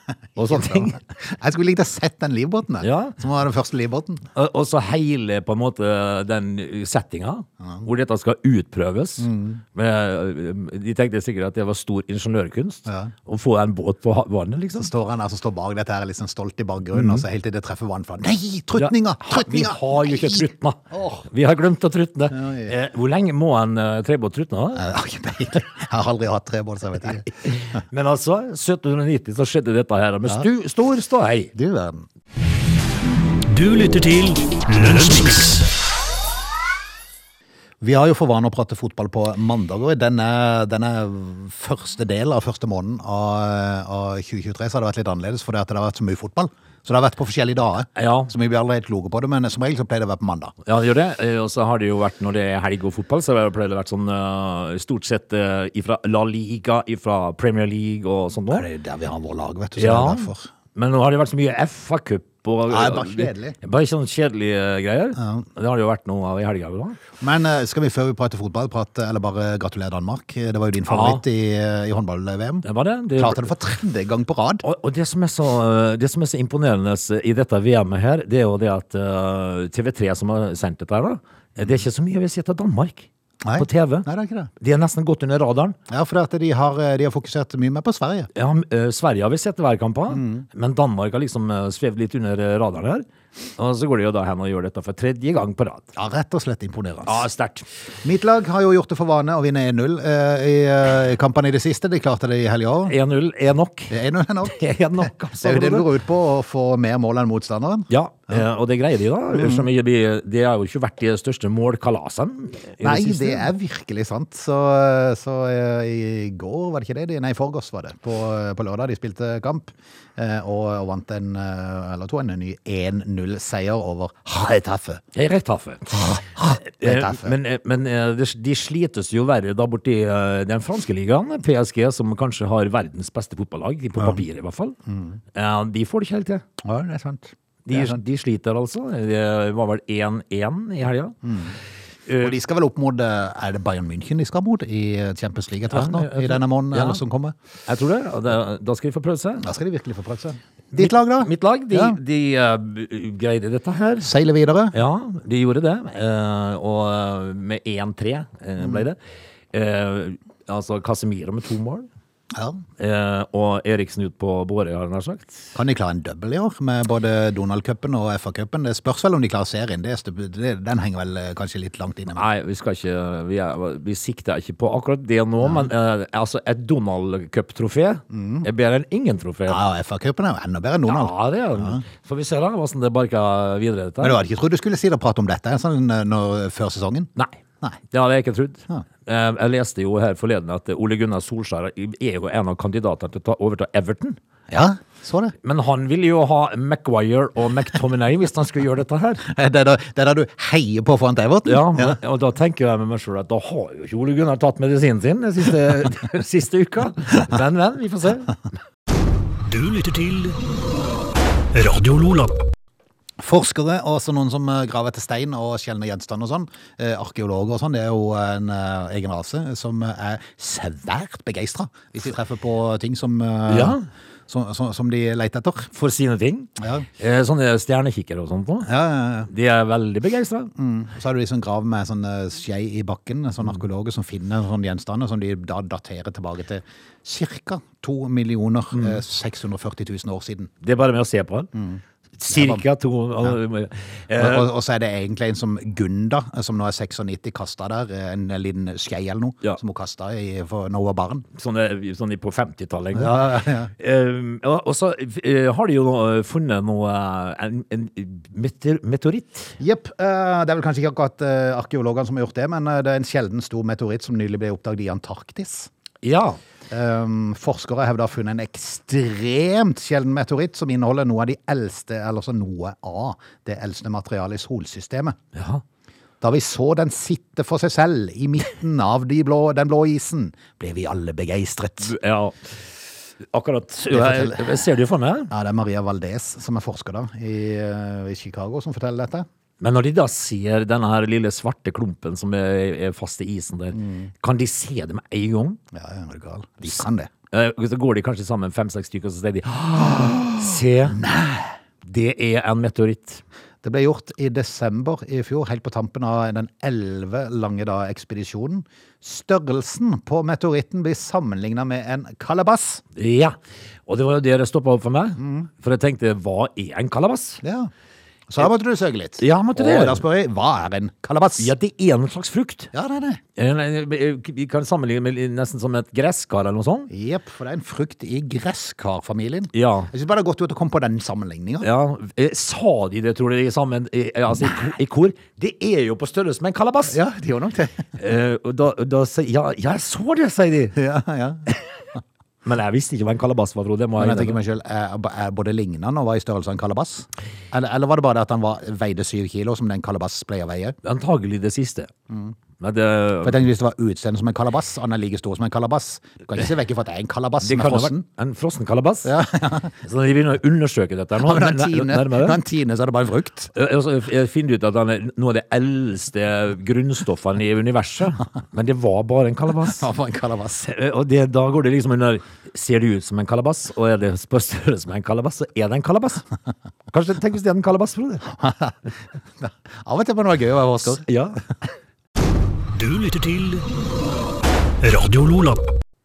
og sånne ting. Jeg skulle likt å sett den livbåten der. Ja. Som var den første livbåten. Og og så hele på en måte den settinga, hvor dette skal utprøves. Mm. Men, eh, De tenkte sikkert at det var stor ingeniørkunst Ja. å få en båt på ha- vannet, Så liksom. står han der som står bak dette her, liksom stolt i bakgrunnen, og så helt til det treffer vannflaten. Nei, trutninga! Mhm. Ja, Vi Trutninga! har jo ikke Nei! trutna. Åh. Vi har glemt å trutne. Ja, ja. Eh, Hvor lenge må en eh, trebåt trutne? da? Jeg har ikke peiling. Jeg har aldri hatt trebål, så jeg vet ikke. Men altså, 1790 så skjedde dette her, med stu, stor ståhei. Du verden. Du lytter til Lunsjmix. Vi har jo for vane å prate fotball på mandager. I denne, denne første delen av første måneden av, av 2023 så har det vært litt annerledes, fordi at det har vært så mye fotball. Så det har vært på forskjellige dager. Ja. Så vi blir aldri helt kloke på det, men som regel så pleier det å være på mandag. Ja, det gjør det. Eh, Og så har det jo vært, når det er helg og fotball, så har det pleier det vært sånn eh, stort sett eh, ifra La Liga, ifra Premier League og sånn Det noe. er jo der vi har vår lag, vet du. Så Ja, det er derfor. men nå har det vært så mye FA-cup og Nei, bare kjedelig. Bare sånne kjedelige eh, greier. Det har det jo vært noe av i helga. vel da? Men eh, skal vi før vi prater fotball, prate, eller bare gratulere Danmark? Det var jo din favoritt i, i håndball-VM. Det var det. det Klarte det for tredje gang på rad. Og, og det, som er så, eh, det som er så imponerende i dette VM-et her, det er jo det at eh, TV3 som har sendt dette her, da, eh, det er ikke så mye vi ser til Danmark Nei. på TV. Nei, det er ikke det. De er nesten gått under radaren. Ja, for det at de, har, eh, de har fokusert mye mer på Sverige. Mm. Ja, m- eh, Sverige har vi sett hver kamp av, men Danmark har liksom eh, svevd litt under eh, radaren her. Og så går de jo da hen og gjør dette for tredje gang på rad. Ja, Rett og slett imponerende. Ja, sterkt. Mitt lag har jo gjort det for vane å vinne 1-0 eh, i eh, kampene i det siste. De klarte det i helga òg. 1-0 er nok. Det er 1-0 nok. Det er nok, Det altså. er jo det det går ut på, å få mer mål enn motstanderen. Ja, eh, og det greier de, da. Mm. Som ikke blir- det har jo ikke vært de største målkalasene. i Nei, siste. det er virkelig sant. Så, så eh, i går, var det ikke det? De- Nei, i forgårs var det. På, på lørdag. De spilte kamp eh, og, og vant en eh, eller to, en ny 1-0-seier over Haetaffe. Jeg er rett haffe. Rett Eh, haffe. Men, eh, men eh, det- de slites jo verre da borti eh, den franske ligaen, PSG, som kanskje har verdens beste fotballag, på papiret i hvert fall. Eh, De får det ikke helt til. Ja, Mm. det er sant. De, de sliter altså. Det var vel 1-1 i helga. Mm. Og de skal vel opp mot eh, Er det Bayern München de skal mot i Champions League etter hvert? nå, Ja, I jeg tror- denne måneden ja. eller som kommer? Jeg tror det. og Da, da skal de få prøvd seg. Da skal de virkelig få prøvd seg. Ditt lag, da? Mitt lag, de, Ja. de eh, b- greide dette her. Seiler videre. Ja, de gjorde det. eh, og eh, med 1-3 eh, Mm. ble det. Eh, altså Casemiro med to mål. Ja. eh, og Eriksen ut på båre, har jeg nær sagt. Kan de klare en double i år, med både Donald-cupen og FA-cupen? Det spørs vel om de klarer serien. Det, er stu- det, den henger vel eh, kanskje litt langt inne. Nei, vi skal ikke Vi, er, vi sikter ikke på akkurat det nå, men eh, altså, et Donald Cup-trofé er bedre enn ingen trofé. Ja, og FA-cupen er jo enda bedre enn Mm. Donald. Ja, det er Får vi se da hvordan det barker videre. dette Men du hadde ikke trodd du skulle si det og prate om dette sånn, eh, når, før sesongen? Nei. Nei. Det hadde jeg ikke trodd. Ja. Eh, Jeg leste jo her forleden at Ole Gunnar Solskjær er jo en av kandidatene til å ta, overta Everton. Ja, så det. Men han ville jo ha Maguire og McTominay hvis han skulle gjøre dette her. Eh, Det er da, det er da du heier på foran Everton? Ja, Og da tenker jeg med meg sjøl at da har jo ikke Ole Gunnar tatt medisinen sin den siste, den siste uka. Men, men, vi får se. Du lytter til Radio Lola. Forskere og også noen som eh, graver etter stein og sjeldne gjenstander og sånn, eh, arkeologer og sånn, det er jo en eh, egen rase som eh, er svært begeistra hvis de treffer på ting som, eh, Ja. som, som, som de leter etter. For sine ting. Ja. Eh, Sånne stjernekikkere og sånt. da. Ja, Mm. ja, ja. De er veldig begeistra. Så har du de som graver med sånn eh, skje i bakken, sånn arkeologer som finner sånne gjenstander som de da daterer tilbake til ca. 2 millioner eh, 640 000 år siden. Det er bare med å se på. Mm. Cirka to Og, eh, og, og så er det egentlig en som Gunda, eh, som nå er 96, kasta der. eh, En liten skei eller noe, Ja. som hun kasta da hun var barn. Sånne, sånne på 50-tallet. en gang. Ja, ja, Eh, og og så eh, har de jo nå, eh, funnet noe eh, en, en meteor, meteoritt. Jepp. eh, det er vel kanskje ikke akkurat eh, arkeologene som har gjort det, men eh, det er en sjelden stor meteoritt som nylig ble oppdaget i Antarktis. Ja. Um, forskere har da funnet en ekstremt sjelden meteoritt som inneholder noe av de eldste, eller altså noe av det eldste materialet i solsystemet. Da vi så den sitte for seg selv i midten av de blå, den blå isen, ble vi alle begeistret. ja. Akkurat. Jeg, forteller- jeg ser det jo for meg. Ja, det er Maria Valdez som er forsker da, i, eh, i Chicago som forteller dette. Men når de da ser denne her lille svarte klumpen som er, er fast i isen der, kan de se det med en gang? Ja, ja, er du gal? De kan det. Eh, Så går de kanskje sammen fem-seks stykker, og så sier de Se! Det er en meteoritt. Det ble gjort i desember i fjor, helt på tampen av den 11 lange da, ekspedisjonen. Størrelsen på meteoritten blir sammenlignet med en kalabass. Ja. Og det var jo det det stoppa opp for meg. For jeg tenkte, hva er en kalabass? Ja. Så da måtte du søke litt. Ja, måtte det. Og da spør jeg, hva er en kalabass? Ja, det er en slags frukt. Ja, det er det. Eh, nei, Vi kan sammenligne med nesten som et gresskar eller noe sånt. Jepp, for det er en frukt i gresskarfamilien. Ja. Jeg synes bare det er godt gjort å komme på den sammenligningen. Ja, eh, Sa de det, tror du, i, sammen, i, eh, altså, i, ko- i kor? Det er jo på størrelse med en kalabass! Ja, de gjør nok det. Eh, og da, og da sier ja, jeg så det, sier de! Ja, ja. Men jeg visste ikke hva en kalabass var, Frode. det må Men jeg jeg tenker meg selv, er, er både lignende og var i størrelse av en kalabass? Eller, eller var det bare det at han var, veide syv kilo, som den kalabass pleier å veie? innrømme. Antagelig det siste. Mm. Men det, For jeg tenkte Hvis det var utseende som en kalabass, og han er like stor som en kalabass Du kan ikke se vekk fra at det er en kalabass det som kan er ha frossen. vært en frossen kalabass. Så de begynner å undersøke dette. Nå, Og når han nær- tiner, nærmere. når han tiner, så er det bare en frukt. Eh, Og så jeg finner ut at han er noe av det eldste grunnstoffene i universet. Men det var bare en kalabass. Han var en kalabass. Eh, Og det, da går det liksom under Ser det ut som en kalabass? Og er det på størrelse med en kalabass, så er det en kalabass. Kanskje Tenk hvis det er en kalabass, Frode. Av og til må det være gøy å være forsker. Ja. Du lytter til Radio Lola.